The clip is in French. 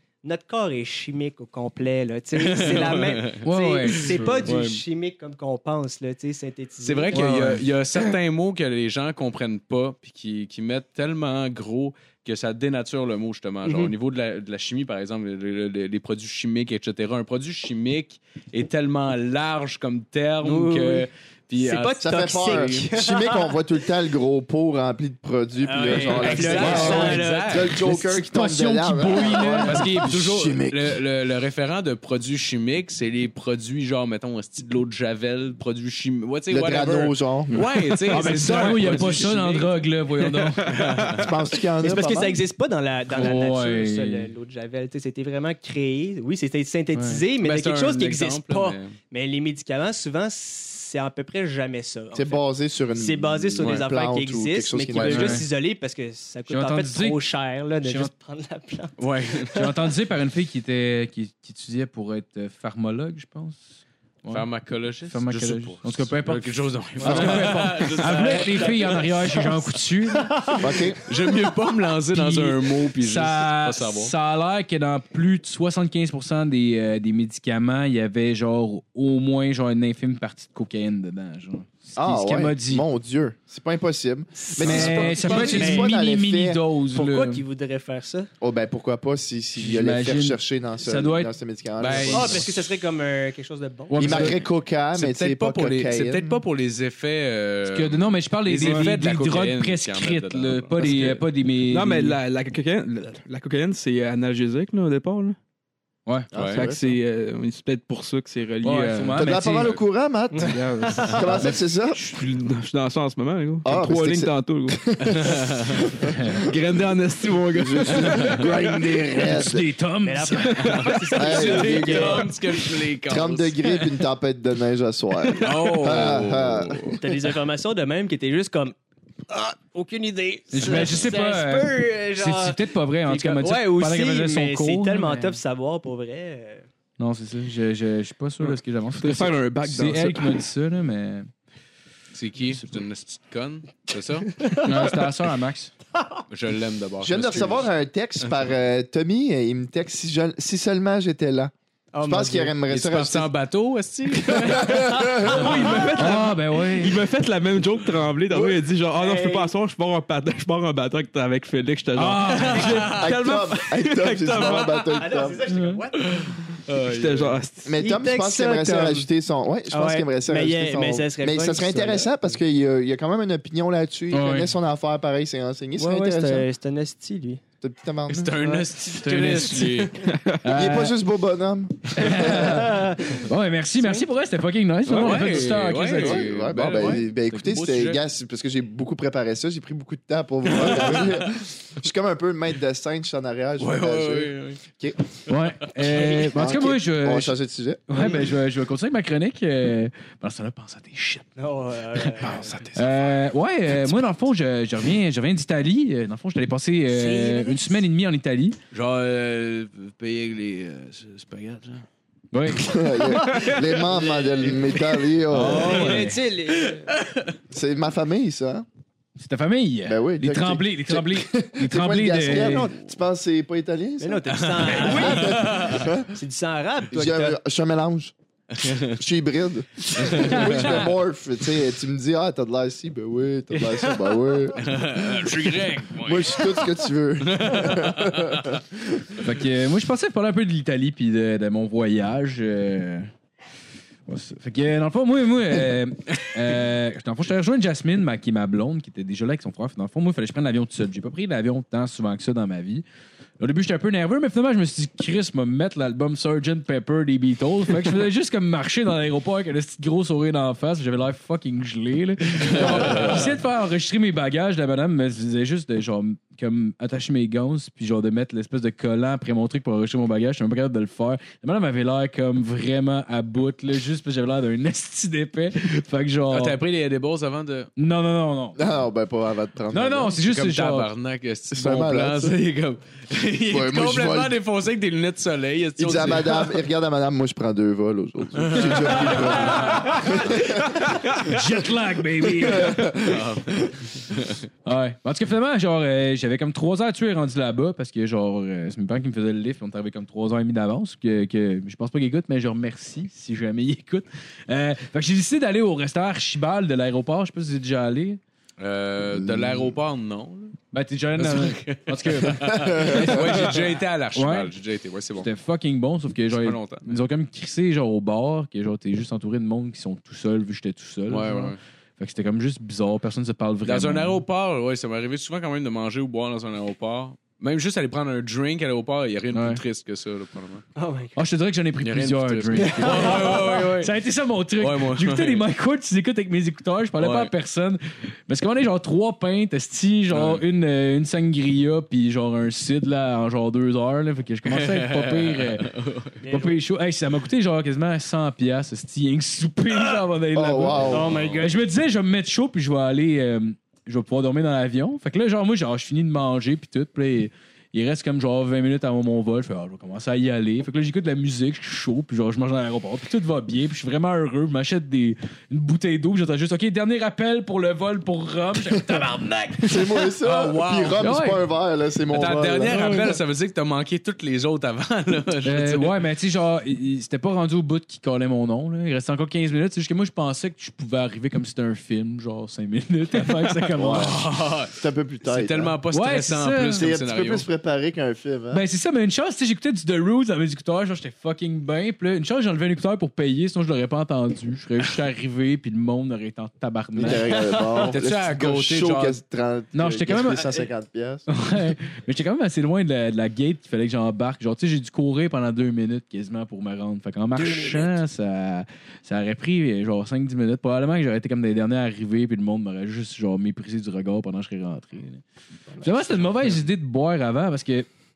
Notre corps est chimique au complet. Là. Tu sais, C'est la même. tu sais, Ouais, ouais. c'est pas du Ouais. chimique comme qu'on pense, là, tu sais, synthétisé. C'est vrai qu'il y, Ouais, a- ouais. il y a certains mots que les gens comprennent pas puis qui, qui mettent tellement gros que ça dénature le mot, justement. Mm-hmm. Genre, Mhm. Au niveau de la, de la chimie, par exemple, le- le- le- les, produits chimiques, etc. Un produit chimique est tellement large comme terme Oui, oui, que... oui. puis, euh, C'est en- pas Ça fait peur. Toxique. Chimique, on voit tout le temps le gros pot rempli de produits. Puis Ah là, ouais, genre, avec la- le Ouais, sang, ouais, là. t'as le Joker qui tombe de potion qui l'arbre. hein. bouille, là. Parce qu'il est toujours. Chimique. Le, le- le référent de produits chimiques, c'est les produits genre, mettons, un style de l'eau de Javel, produits chimiques. Ouais, tu sais, Le whatever. grano, genre. Ouais, tu sais, Ah, c'est ben, ça. ça, il y a produit pas ça dans la chimique. drogue, là, voyons donc. Tu penses-tu qu'il y en a? Mais c'est parce pas que ça mal? n'existe pas dans la, dans la Ouais. nature, ça, le- l'eau de Javel. Tu sais, C'était vraiment créé. Oui, c'était synthétisé, mais Ben, c'est quelque un chose qui exemple, n'existe pas. mais- Mais les médicaments, souvent, c'est à peu près jamais ça. en C'est fait. basé sur une. C'est basé sur ouais, des affaires plante qui ou quelque existent, chose mais qui est veulent naturel. juste isoler parce que ça coûte J'ai en fait entendu dire- trop cher là, de J'ai juste prendre la plante. Ouais. J'ai entendu dire par une fille qui, était, qui, qui étudiait pour être pharmologue, je pense. Ouais. Pharmacologiste. Pharmacologiste. Je sais pas. En tout cas, peu importe. Quelque chose dans Ah. En tout cas, peu importe. Elle voulait être les filles en arrière chez Jean Coutu. OK. J'aime mieux pas me lancer dans Puis un mot puis juste ça, pas savoir. ça a l'air que dans plus de 75% des, euh, des médicaments, il y avait genre au moins genre une infime partie de cocaïne dedans. Genre. Ah, ce qu'elle ouais. m'a dit. Mon Dieu, c'est pas impossible. Mais, Mais c'est pas- ça c'est pas- peut être c'est une pas dans les mini, mini faits. dose. Pourquoi là. qu'ils voudraient faire ça? Oh, ben pourquoi pas s'il si, s'il allait faire J'imagine. chercher dans ce, Ça doit être- dans ce médicament. Ben, Ah, Hey. parce que ça serait comme euh, quelque chose de bon. Ouais, mais il ça- marquerait coca, mais C'est c'est peut-être pas, pas, pour les- c'est cocaïne. peut-être pas pour les effets. euh, Parce que- non, mais je parle des Les effets des- de la des cocaïne drogues qu'ils en mettent prescrites, dedans, là, là. pas Parce des, euh, que- pas des. mais- Non, mais la, la cocaïne, la, la cocaïne, c'est euh, analgésique, là, au départ. Là. Ouais. Ah, Ouais. c'est fait vrai, que ça. c'est euh, c'est peut-être pour ça que c'est relié Ouais, à- sûrement. T'as Ah, mais de la t'sais, parole au courant, Matt? Regarde, Comment ça que c'est ça? Je suis dans- je suis dans ça en ce moment, les gars. Ah, mais Trois c'est lignes que ça- tantôt, les gars. Grindé en esti, mon gars. Grindé raide. Des tomes. Mais la- Hey, les gars, Comme ce que je les cause. 30 degrés puis une tempête de neige à soir. Oh! Ah, ah. T'as des informations de même qui étaient juste comme. Ah, aucune idée. Je- Ça- ben, je sais ça pas, se euh, peut, euh, C'est genre- c'est peut-être pas vrai, en tout cas, elle m'a dit ouais, pendant aussi, qu'elle faisait son mais cours. c'est tellement mais- top de savoir pour vrai. euh. Non, c'est ça. Je, je, je suis pas sûr de ce que j'avance. Je voudrais faire un bac C'est dans ça. elle qui m'a dit ça, là, mais. C'est qui? C'est une petite conne? C'est ça? Non, c'était la soeur à Max. Je l'aime d'abord. Je viens de m'excuse. recevoir un texte par euh, Tommy. Il me texte si, je- si seulement j'étais là. Oh je pense qu'il aimerait Il ça. se passe en bateau, est-ce Ah, ben oui. Il m'a fait la même joke tremblé. Dans il a dit genre, ah non, je peux pas Hey. asseoir, je pars en bateau, je pars en bateau avec, avec Félix. J'étais genre, Ah, Avec Tom, avec Tom, j'ai dit, Tom. bon, ben, Tom, Ah non, Tom. c'est ça, j'étais comme, what? Mmh. Ah, j'étais genre, asti. Mais Il Tom, je texte pense qu'il aimerait ça Tom. rajouter son. Ouais, je Ah pense ouais. qu'il aimerait ça Mais il rajouter y a- son. mais ça serait fun ça qu'il serait soit intéressant parce qu'il y, a- il y a quand même une opinion là-dessus. Il Ouais. connaît son affaire, pareil, c'est enseigné. C'est Ouais, ouais, intéressant. c'est un- c'est un asti, lui. C'est un petit amendement. C'est un hostie de Christ, lui. hein? Il est pas juste beau bonhomme. euh, Bon, ben merci, merci pour elle, c'était fucking nice. hein, Ouais, on a fait du temps, ouais, Chris, ouais. là-dessus. Ouais, bon, ben, ben, ouais. ben, C'est écoutez, un beau c'était sujet. gars, c'est parce que j'ai beaucoup préparé ça, j'ai pris beaucoup de temps pour vous. je suis comme un peu maître de scène, je suis en arrière. Je Ouais, ouais, vais réagir. ouais, ouais. Ouais. Euh, ben, en tout cas, Ok, moi, On va je. changer de sujet. Ouais, ben, je vais, je vais continuer avec ma chronique. Euh, pendant ce temps-là, pense à tes shit. Non, euh, Euh, ouais, euh, moi, dans le fond, je, je reviens, je reviens d'Italie. Euh, Dans le fond, je allé passer euh, une semaine et demie en Italie. Genre, euh, payer les euh, spaghettis, là. Ouais. les membres de l'Italie, oh. Mais tu sais, les- c'est ma famille, ça. hein? C'est ta famille. Ben oui, Les check, tremblés, les tremblés. Les C'est quoi le tremblés gascon, non? de. Tu penses que c'est pas italien, Mais ça? non, t'as du sang arabe. C'est du sang arabe, toi. J'ai que un- t'as. je suis un mélange. Je suis hybride. oui, je me morphe. Tu sais, tu me dis, ah, t'as de l'air ci, ben oui, t'as de l'air ça, ben oui. Je suis grec, moi. Moi, je suis tout ce que tu veux. Fait que euh, moi, je pensais parler un peu de l'Italie puis de, de mon voyage. euh. Ouais, c'est ça. Fait que euh, dans le fond, moi, moi, euh, euh, dans le fond, je t'ai rejoint Jasmine, ma, qui est ma blonde, qui était déjà là avec son frère. Fait que Dans le fond, moi, il fallait que je prenne l'avion tout seul. J'ai pas pris l'avion tant souvent que ça dans ma vie. Au début, j'étais un peu nerveux, mais finalement, je me suis dit, Chris m'a mettre l'album Sgt. Pepper des Beatles. Fait que je faisais juste comme marcher dans l'aéroport avec un petit gros sourire d'en face. J'avais l'air fucking gelé, là. Genre, J'essayais de faire enregistrer mes bagages. La madame me disait juste de, genre, comme attacher mes gonzes, puis genre de mettre l'espèce de collant après mon truc pour enregistrer mon bagage. Je suis même pas capable de le faire. La madame avait l'air comme vraiment à bout, là, juste parce que j'avais l'air d'un esti d'épais. Fait que genre. Ah, t'as appris les, les bosses avant de. Non, non, non, non. Non, ben pas avant de prendre. Non, non, c'est juste comme genre. tabarnak, c'est C'est un bon plan. malade, ça. ça, Il est comme. Il est Ouais, moi, je complètement vole. défoncé avec des lunettes de soleil. esti, Il on dit à dirait- madame, il regarde à madame, moi, je prends deux vols aujourd'hui. J'ai déjà pris le vol. Jet lag, baby! ouais. En tout cas, finalement, genre, euh, j'avais comme trois heures à tuer rendu là-bas parce que, genre, euh, c'est mes parents qui me faisaient le lift. On travaillait comme trois heures et demie d'avance. Que, que je pense pas qu'ils écoutent, mais je remercie si jamais ils écoutent. Euh, fait que j'ai décidé d'aller au restaurant Archibald de l'aéroport. Je sais pas si vous êtes déjà allé. Euh, de l'aéroport, non. là. Ben, t'es déjà allé dans- En tout cas. ben, ouais, j'ai déjà été à l'archibald. Ouais. J'ai déjà été. Ouais, c'est bon. C'était fucking bon, sauf que genre, pas ils- longtemps. ils nous ont comme crissé genre au bar, que genre t'es juste entouré de monde qui sont tout seuls, vu que j'étais tout seul. Ouais, genre. ouais. Fait que c'était comme juste bizarre, personne ne se parle vraiment. Dans un aéroport, ouais, ça m'est arrivé souvent quand même de manger ou boire dans un aéroport. Même juste aller prendre un drink à l'aéroport, il n'y a rien de Ouais. plus triste que ça, là, probablement. Oh my Ah, je te dirais que j'en ai pris Il y a rien de plusieurs plus drinks. Ouais, ouais, ouais, ouais, ouais. Ça a été ça mon truc. Ouais, moi. J'écoutais des Mike Ward, tu écoutes avec mes écouteurs, je parlais Ouais. pas à personne. Parce qu'on est genre trois pintes, esti, genre une, euh, une sangria, puis genre un cid là, en genre deux heures. Là, fait que je commençais à être pas pire, euh, pas pire chaud. Hey, ça m'a coûté genre quasiment 100$, piastres, esti, un souper, genre avant d'aller Oh, là-bas. wow. my Euh, je me disais, je vais me mettre chaud, puis je vais aller. euh, je vais pouvoir dormir dans l'avion. Fait que là, genre, moi, genre, je finis de manger, puis tout. Puis là, il- Il reste comme genre 20 minutes avant mon vol. Je fais, ah, je vais commencer à y aller. Fait que là, j'écoute de la musique, je suis chaud, puis genre, je mange dans l'aéroport, puis tout va bien, puis je suis vraiment heureux. Je m'achète des, une bouteille d'eau, puis j'entends juste, OK, dernier appel pour le vol pour Rome. Je fais, tabarnak! C'est moi ça. Ah, wow. Puis Rome, c'est Ouais. pas un verre, là, c'est mon Ta verre. dernière là. appel, ça veut dire que t'as manqué toutes les autres avant. Là, je veux Euh, dire. ouais, mais tu sais, genre, il- il- c'était pas rendu au bout qui collait mon nom. là. Il restait encore 15 minutes. C'est juste que moi, je pensais que je pouvais arriver comme si c'était un film, genre 5 minutes avant que ça commence. Ah, C'est un peu plus tard. hein. c'est tellement pas Ouais, stressant c'est ça. en plus comme C'est un petit peu scénario. plus préparé qu'un film. hein. Ben, c'est ça, mais une chose, tu sais, j'écoutais du The Roots dans mes écouteurs, genre, j'étais fucking bien. Puis là, une chose, j'ai enlevé un écouteur pour payer, sinon je l'aurais pas entendu. Je serais juste arrivé, puis le monde aurait été en Il tabarnak. était avec le bord. T'étais-tu Le à petit gars côté, chaud euh, genre- qui a 30, Non, j'étais qui a quand même- coûté 150 pièces. Ouais. Mais j'étais quand même assez loin de la, de la gate qu'il fallait que j'embarque. Genre, tu sais, j'ai dû courir pendant deux minutes quasiment pour me rendre. Fait qu'en marchant, ça, ça aurait pris euh, genre 5-10 minutes. Probablement que j'aurais été comme des derniers arrivés, puis le monde m'aurait juste genre méprisé du regard pendant que je serais rentré. là. Finalement, c'était une mauvaise idée de boire avant parce que. euh,